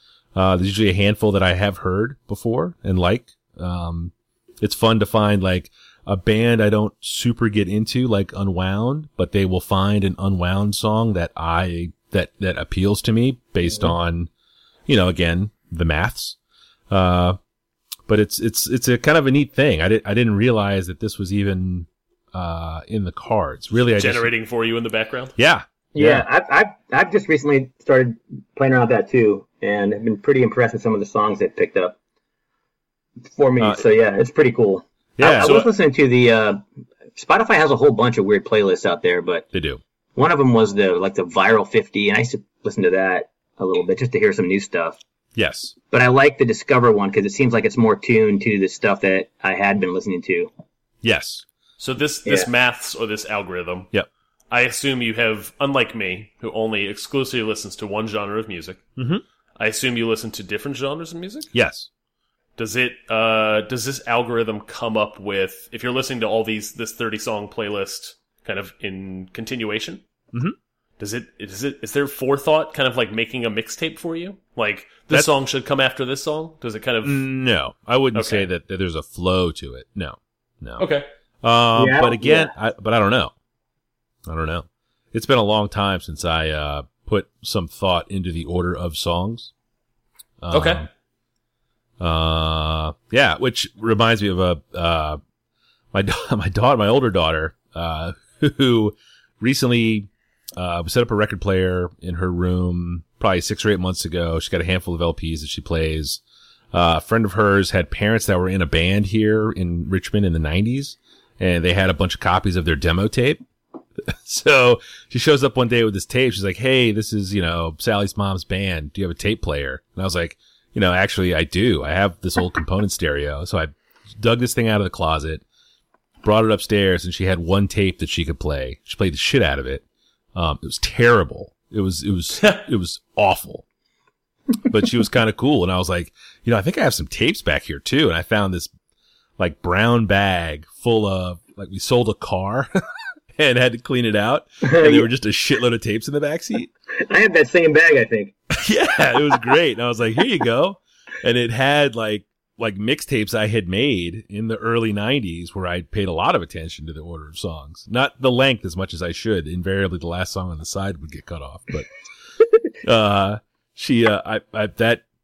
Uh, there's usually a handful that I have heard before and like. Um, it's fun to find like a band I don't super get into, like Unwound, but they will find an Unwound song that I, that, that appeals to me based on, you know, again, the maths. Uh, but it's, it's, it's a kind of a neat thing. I didn't, I didn't realize that this was even, uh, uh, in the cards. Really, I just generating for you in the background. yeah, Yeah, Yeah. I've, I've I've just recently started playing around with that too, and have been pretty impressed with some of the songs they've picked up for me. Uh, so yeah, it's pretty cool. I, yeah. I so- was listening to the uh, Spotify has a whole bunch of weird playlists out there, but they do. one of them was the like the viral fifty, and I used to listen to that a little bit just to hear some new stuff. Yes. But I like the Discover one because it seems like it's more tuned to the stuff that I had been listening to. Yes. So this this Yeah. maths or this algorithm. Yep. I assume you have, unlike me, who only exclusively listens to one genre of music. Mhm. I assume you listen to different genres of music. Yes. Does it? Uh, does this algorithm come up with if you're listening to all these this thirty song playlist kind of in continuation? Mhm. Does it? Is it? Is there forethought kind of like making a mixtape for you? Like this That's- Mm. song should come after this song. Does it kind of? No, I wouldn't Okay. say that, that there's a flow to it. No. No. Okay. Um, Yeah, I but don't- again, I, but I don't know. I don't know. It's been a long time since I uh, put some thought into the order of songs. Um, Okay. Uh, yeah, which reminds me of a uh, my da- my daughter, my older daughter, uh, who recently uh, set up a record player in her room, probably six or eight months ago. She's got a handful of LPs that she plays. Uh, a friend of hers had parents that were in a band here in Richmond in the '90s, and they had a bunch of copies of their demo tape. so she shows up one day with this tape. She's like, "Hey, this is you know Sally's mom's band. Do you have a tape player?" And I was like, "You know, actually, I do. I have this old component stereo." So I dug this thing out of the closet, brought it upstairs, and she had one tape that she could play. She played the shit out of it. Um, it was terrible. It was it was it was awful. But she was kind of cool, and I was like, you know, I think I have some tapes back here too. And I found this like brown bag full of like we sold a car and had to clean it out, and there were just a shitload of tapes in the back seat. I had that same bag, I think. yeah, it was great. And I was like, here you go. And it had like like mixtapes I had made in the early '90s where I paid a lot of attention to the order of songs, not the length as much as I should. Invariably, the last song on the side would get cut off, but uh, she, uh, I, I, that,